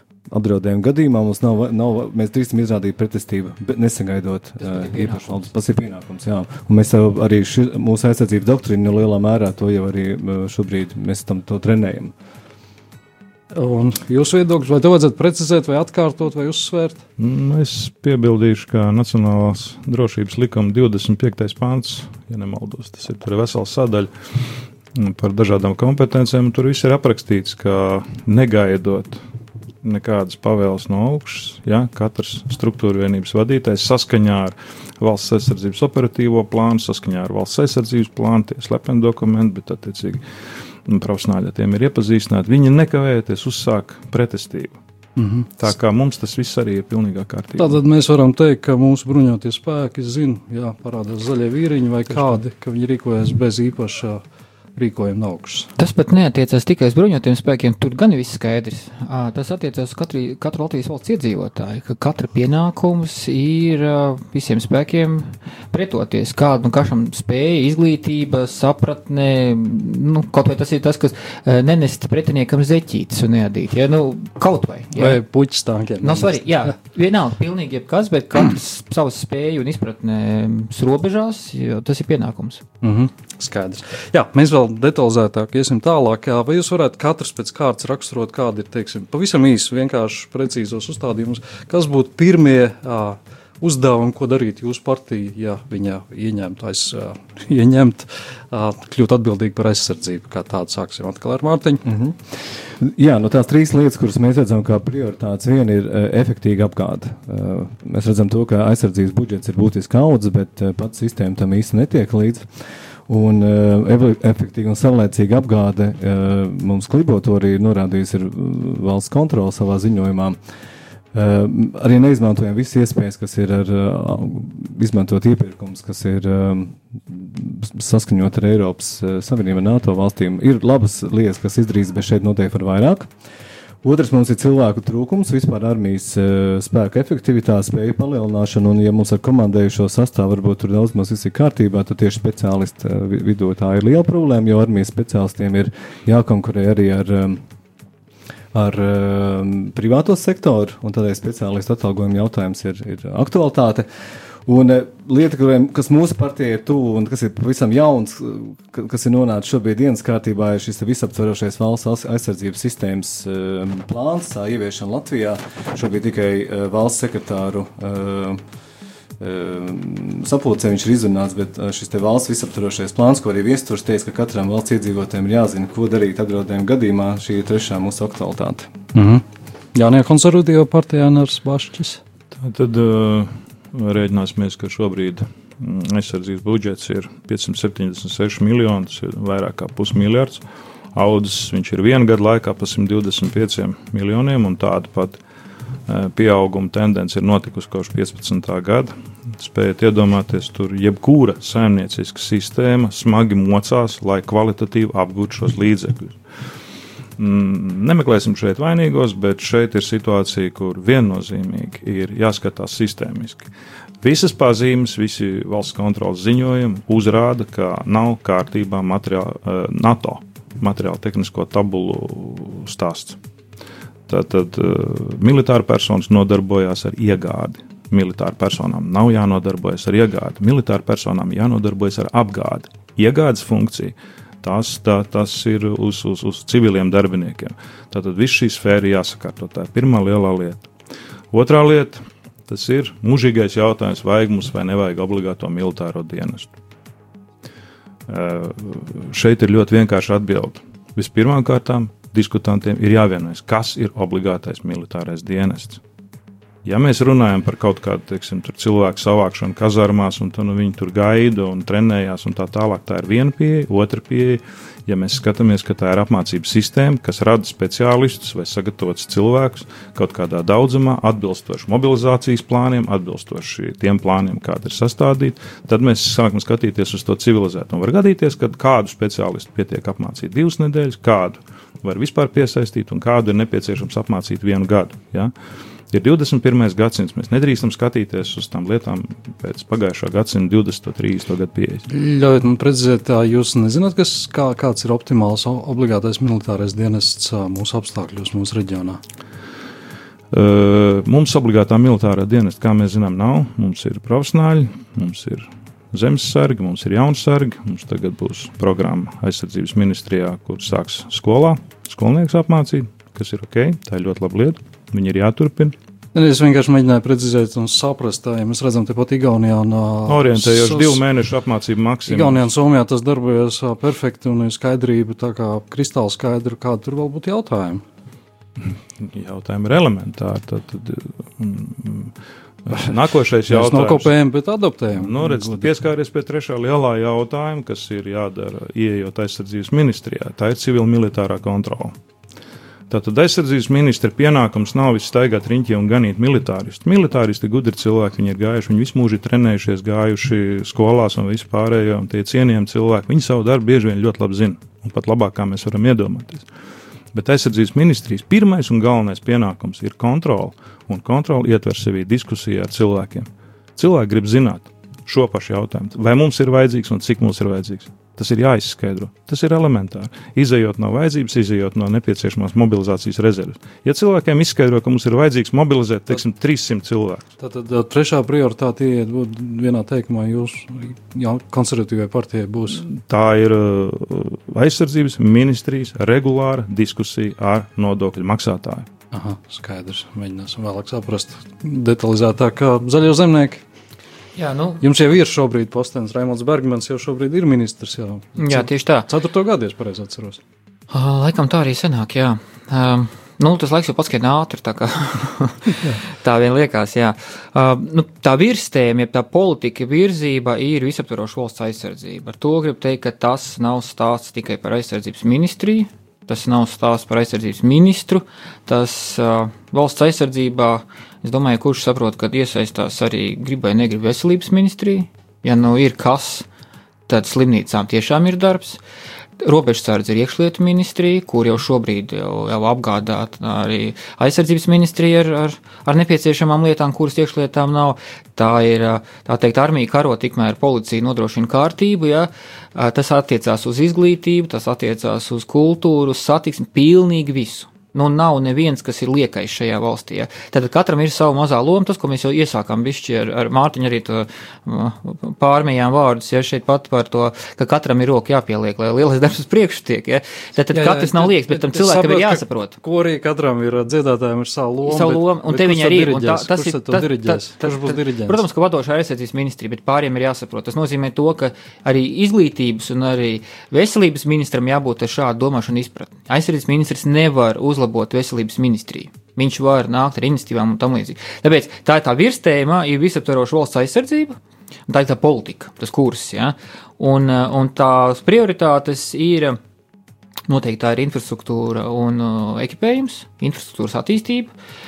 apdraudējuma gadījumā mums nav, nav mēs drīkstam izrādīt pretestību, bet nesagaidot uh, īpašu valdes. Tas ir pienākums, jā. Un mēs arī ši, mūsu aizsardzības doktrīnu lielā mērā to jau arī šobrīd mēs tam to trenējam. Un jūsu viedoklis, vai to vajadzētu precizēt, vai atkārtot, vai uzsvērt? Mm, es piebildīšu, ka Nacionālās drošības likuma 25. pāns, ja nemaldos, tas ir vesela sadaļa par dažādām kompetencijām. Tur viss ir aprakstīts, ka negaidot nekādas pavēles no augšas. Ja? Katrs struktūra vienības vadītājs saskaņā ar valsts aizsardzības operatīvo plānu, saskaņā ar valsts aizsardzības plānu, tie slepeni dokumenti, bet attiecīgi profesionāļi ar tiem ir iepazīstināti. Viņi nekavējoties uzsāk pretestību. Mm -hmm. Tā kā mums tas viss arī ir pilnībā kārtībā. Tātad mēs varam teikt, ka mūsu bruņotie spēki zina, jā, parādās zaļie vīriņi vai kādi, ka viņi rīkojas bez īpaša rīkojuma augšas. Tas pat neatiecas tikai uz bruņotiem spēkiem, tur gan viss skaidrs. Tas attiecas uz katru, katru Latvijas valsts iedzīvotāju, ka katra pienākums ir visiem spēkiem pretoties. Kāda nu kašam spēja, izglītība, sapratne, nu, kaut vai tas ir tas, kas nenest pretiniekam zeķītes un neadīt, ja, nu, kaut vai. Ja. Vai puķis tākiem. Nav svarīgi, jā, vienalga, pilnīgi jebkas, bet katrs savas spēju un izpratne robežās, jo tas ir pienākums. Mm -hmm. Skaidrs. Jā, mēs vēl detalizētāk iesim tālāk. Vai jūs varētu katrs pēc kārtas raksturot, kādi ir, teiksim, pavisam īsi, vienkārši precīzos uzstādījumus, kas būtu pirmie uh, uzdevumi, ko darīt jūsu partija, ja viņa ieņemtu, aiz, uh, ieņemt, uh, kļūt atbildīgi par aizsardzību, kā tādu sāksim atkal ar Mārtiņu? Mm -hmm. Jā, no tās trīs lietas, kuras mēs redzam kā prioritātes, viena ir uh, efektīga apgāde. Uh, mēs redzam to, ka aizsardzības budžets ir būtiski audzis, bet uh, pats sistēma tam īsti netiek līdzi. Un uh, efektīva un saulēcīga apgāde uh, mums kliboto arī norādījusi ir valsts kontrola savā ziņojumā. Uh, arī neizmantojam visas iespējas, kas ir ar uh, izmantot iepirkums, kas ir uh, saskaņot ar Eiropas uh, Savienību un NATO valstīm. Ir labas lietas, kas izdarīts, bet šeit noteikti var vairāk. Uh, Otrs mums ir cilvēku trūkums, vispār armijas uh, spēka efektivitāte, spēju palielināšana. Un, ja mums ar komandējušo sastāvu varbūt tur daudz maz viss ir kārtībā, tad tieši speciālistu uh, vidū tā ir liela problēma, jo armijas speciālistiem ir jākonkurē arī ar. Um, ar um, privāto sektoru, un tādēļ speciālistu atalgojuma jautājums ir, ir aktualitāte. Uh, Un uh, lieta, kuriem, kas mūsu partijai ir tuvu un kas ir pavisam jauns, kas ir nonācis šobrīd dienas kārtībā, ir šis visaptverošais valsts aizsardzības sistēmas uh, plāns, tā ieviešana Latvijā. Šobrīd tikai valsts sekretāru sapulcē viņš ir izrunāts, bet šis valsts visaptvarošais plāns, ko arī viesturs teica, ka katram valsts iedzīvotājiem ir jāzina, ko darīt apdraudējuma gadījumā, šī ir trešā mūsu aktualitāte. Mm -hmm. Jā, ne konservatīva partijā Nārs Bašķis. Tad uh, Rēķināsimies, ka šobrīd mm, aizsardzības budžets ir 576 miljoni, tas ir vairāk kā pusmiljards. Audzis viņš ir viena gada laikā pa 125 miljoniem, un tāda pat e, pieauguma tendence ir notikusi kopš 15. gada. Spējiet iedomāties, tur jebkura saimnieciska sistēma smagi mocās, lai kvalitatīvi apgūtu šos līdzekļus. Mm, nemeklēsim šeit vainīgos, bet šeit ir situācija, kur viennozīmīgi ir jāskatās sistēmiski. Visas pazīmes, visi valsts kontrolas ziņojumi uzrāda, ka nav kārtībā materiāli, eh, NATO materiālu tehnisko tabulu stāsts. Tātad eh, militāra personas nodarbojās ar iegādi. Militāra personām nav jānodarbojas ar iegādi. Militāra personām jānodarbojas ar apgādi. Iegādes funkcija tas, tā, tas ir uz, uz, uz civiliem darbiniekiem. Tātad viss šī sfēra ir jāsakārto. Tā ir pirmā lielā lieta. Otrā lieta - tas ir mūžīgais jautājums, vajag mums vai nevajag obligāto militāro dienestu. Uh, šeit ir ļoti vienkārši atbilde. Vispirmkārt, diskutantiem ir jāvienojas, kas ir obligātais militārais dienests. Ja mēs runājam par kaut kādu teiksim, cilvēku savākšanu kazarmās, un nu, viņi tur gaida un trenējās, un tā tālāk, tā ir viena pieeja. Otra pieeja, ja mēs skatāmies, ka tā ir apmācības sistēma, kas rada speciālistus vai sagatavotus cilvēkus kaut kādā daudzumā, atbilstoši mobilizācijas plāniem, atbilstoši tiem plāniem, kādi ir sastādīti, tad mēs sākam skatīties uz to civilizētu. Un var gadīties, ka kādu speciālistu pietiek apmācīt divas nedēļas, kādu var vispār piesaistīt, un kādu ir nepieciešams apmācīt vienu gadu. Ja? Ir 21. gadsimts, mēs nedrīkstam skatīties uz tām lietām pēc pagājušā gadsimta 20. un 30. gadu pieejas. Ļaujiet man precizēt, jūs nezināt, kas, kā, kāds ir optimāls obligātais militārais dienests mūsu apstākļos, mūsu reģionā? Uh, mums obligātā militārā dienesta, kā mēs zinām, nav. Mums ir profesionāļi, mums ir zemes sargi, mums ir jauns sargi. Mums tagad būs programma aizsardzības ministrijā, kur sāks skolā skolnieks apmācīt, kas ir ok, tā ir ļoti laba lieta. Viņi ir jāturpina. Es vienkārši mēģināju precizēt un saprast, ja mēs redzam, tepat Igaunijā. Un, Orientējoši divu mēnešu apmācību maksimums. Igaunijā un Somijā tas darbojas perfekti un ir skaidrība, tā kā kristāli skaidra, kāda tur vēl būtu jautājumi. Jautājumi ir elementāri. Tad, tad, mm, Nākošais jautājums. Mēs nokopējam, bet adaptējam. Nu, redz, pieskāries pie trešā lielā jautājuma, kas ir jādara, ieejot aizsardzības ministrijā. Tā ir civil militārā kontrola. Tātad aizsardzības ministra pienākums nav viss staigāt riņķī un ganīt militāristu. Militāristi gudri cilvēki, viņi ir gājuši, viņi visu mūžu ir trenējušies, gājuši skolās un vispārējo, un tie cienījami cilvēki. Viņi savu darbu bieži vien ļoti labi zina, un pat labāk, kā mēs varam iedomāties. Bet aizsardzības ministrijas pirmais un galvenais pienākums ir kontrole, un kontrole ietver sevī diskusiju ar cilvēkiem. Cilvēki grib zināt šo pašu jautājumu, vai mums ir vajadzīgs un cik mums ir vajadzīgs. Tas ir jāizskaidro. Tas ir elementāri. Izejot no vajadzības, izejot no nepieciešamās mobilizācijas rezerves. Ja cilvēkiem izskaidro, ka mums ir vajadzīgs mobilizēt, teiksim, 300 cilvēku. Tad, tad trešā prioritāte iet vienā teikumā jūsu konservatīvai partijai būs. Tā ir aizsardzības ministrijas regulāra diskusija ar nodokļu maksātāju. Aha, skaidrs. Mēģināsim vēlāk saprast detalizētāk, kā zaļo zemnieku. Jā, nu, Jums jau ir šobrīd postenis, Raimons Bergmans jau šobrīd ir ministrs. Jau. jā tieši tā. Ceturto gadu, es pareizi atceros. Uh, Laikam tā arī senāk, jā. Um, nu, tas laiks jau paskrien ātri, tā kā tā vien liekas, jā. Uh, nu, tā virstēma, ja tā politika virzība ir visaptvaroša valsts aizsardzība. Ar to gribu teikt, ka tas nav stāsts tikai par aizsardzības ministriju, tas nav stāsts par aizsardzības ministru, tas uh, valsts aizsardzībā, es domāju, kurš saprot, ka iesaistās arī grib vai negrib veselības ministrija, ja nu ir kas, tad slimnīcām tiešām ir darbs. Robežsardze ir iekšlietu ministrija, kur jau šobrīd jau, jau apgādāta arī aizsardzības ministrija ar, ar, ar nepieciešamām lietām, kuras iekšlietām nav. Tā ir, tā teikt, armija karo, tikmēr policija nodrošina kārtību, ja tas attiecās uz izglītību, tas attiecās uz kultūru, uz satiksmi, pilnīgi visu. Nu, nav neviens, kas ir liekais šajā valstī. Ja. Tad katram ir sava mazā loma, tas, ko mēs jau iesākām bišķi ar, ar Mārtiņu arī to uh, pārmējām vārdus, ja šeit pat par to, ka katram ir roka jāpieliek, lai lielais darbs uz priekšu tiek. Ja. Tad, tad jā, jā, katrs nav liekas, bet tam cilvēkam ir jāsaprot. Ko arī katram ir dziedātājiem ir sava loma. Savu lomu, un te viņi arī ir. Tā, tas ir tas? Tas, būs diriģents. Protams, ka vadošā aizsardzības ministrija, bet pāriem ir jāsaprot. Tas nozīmē to, ka arī izglītības un arī veselības ministram jābūt ar šādu domāšanu izpratni. Aizsardzības ministrs nevar uzlabot veselības ministriju. Viņš var nākt ar iniciatīvām un tam līdzīgi. Tāpēc tā ir tā virstēma, ir visaptvaroša valsts aizsardzība, un tā ir tā politika, tas kurs. Ja? Un, un tās prioritātes ir noteikti tā ir infrastruktūra un uh, ekipējums, infrastruktūras attīstība.